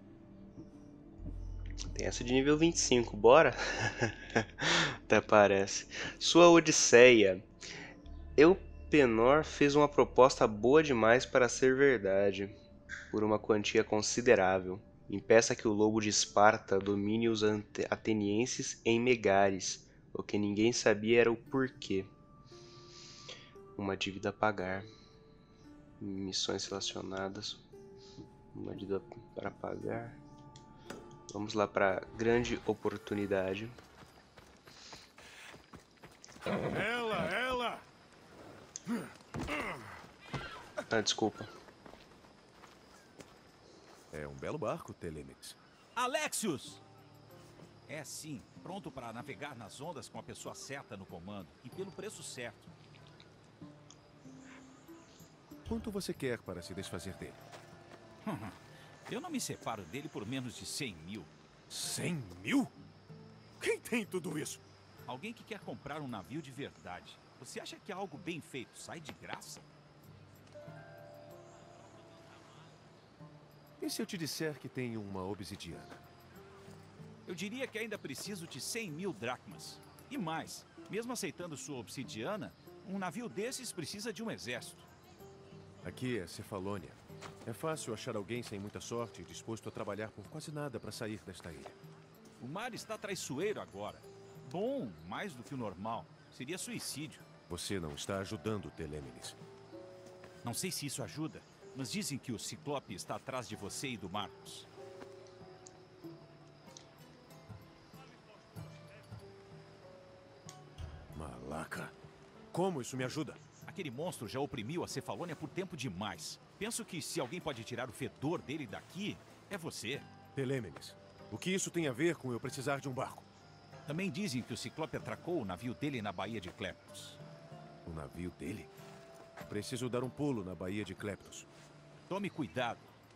Tem essa de nível 25, bora? Até parece. Sua Odisseia. Eu Penor fez uma proposta boa demais para ser verdade, por uma quantia considerável. Impeça que o lobo de Esparta domine os atenienses em Megares. O que ninguém sabia era o porquê. Uma dívida a pagar. Missões relacionadas. Uma dívida para pagar. Vamos lá para grande oportunidade. Ela, ela! Ah, desculpa. É um belo barco, Telemix. Alexius! É sim, pronto para navegar nas ondas com a pessoa certa no comando e pelo preço certo. Quanto você quer para se desfazer dele? Eu não me separo dele por menos de 100 mil. 100 mil? Quem tem tudo isso? Alguém que quer comprar um navio de verdade. Você acha que algo bem feito sai de graça? E se eu te disser que tenho uma obsidiana? Eu diria que ainda preciso de 100 mil dracmas. E mais, mesmo aceitando sua obsidiana, um navio desses precisa de um exército. Aqui é Cefalônia. É fácil achar alguém sem muita sorte disposto a trabalhar por quase nada para sair desta ilha. O mar está traiçoeiro agora. Bom, mais do que o normal. Seria suicídio. Você não está ajudando, Telêmenes. Não sei se isso ajuda, mas dizem que o Ciclope está atrás de você e do Marcos. Malaca. Como isso me ajuda? Aquele monstro já oprimiu a Cefalônia por tempo demais. Penso que se alguém pode tirar o fedor dele daqui, é você. Telêmenes. O que isso tem a ver com eu precisar de um barco? Também dizem que o Ciclope atracou o navio dele na Baía de Cleptos. O navio dele? Preciso dar um pulo na Baía de Cleptos. Tome cuidado.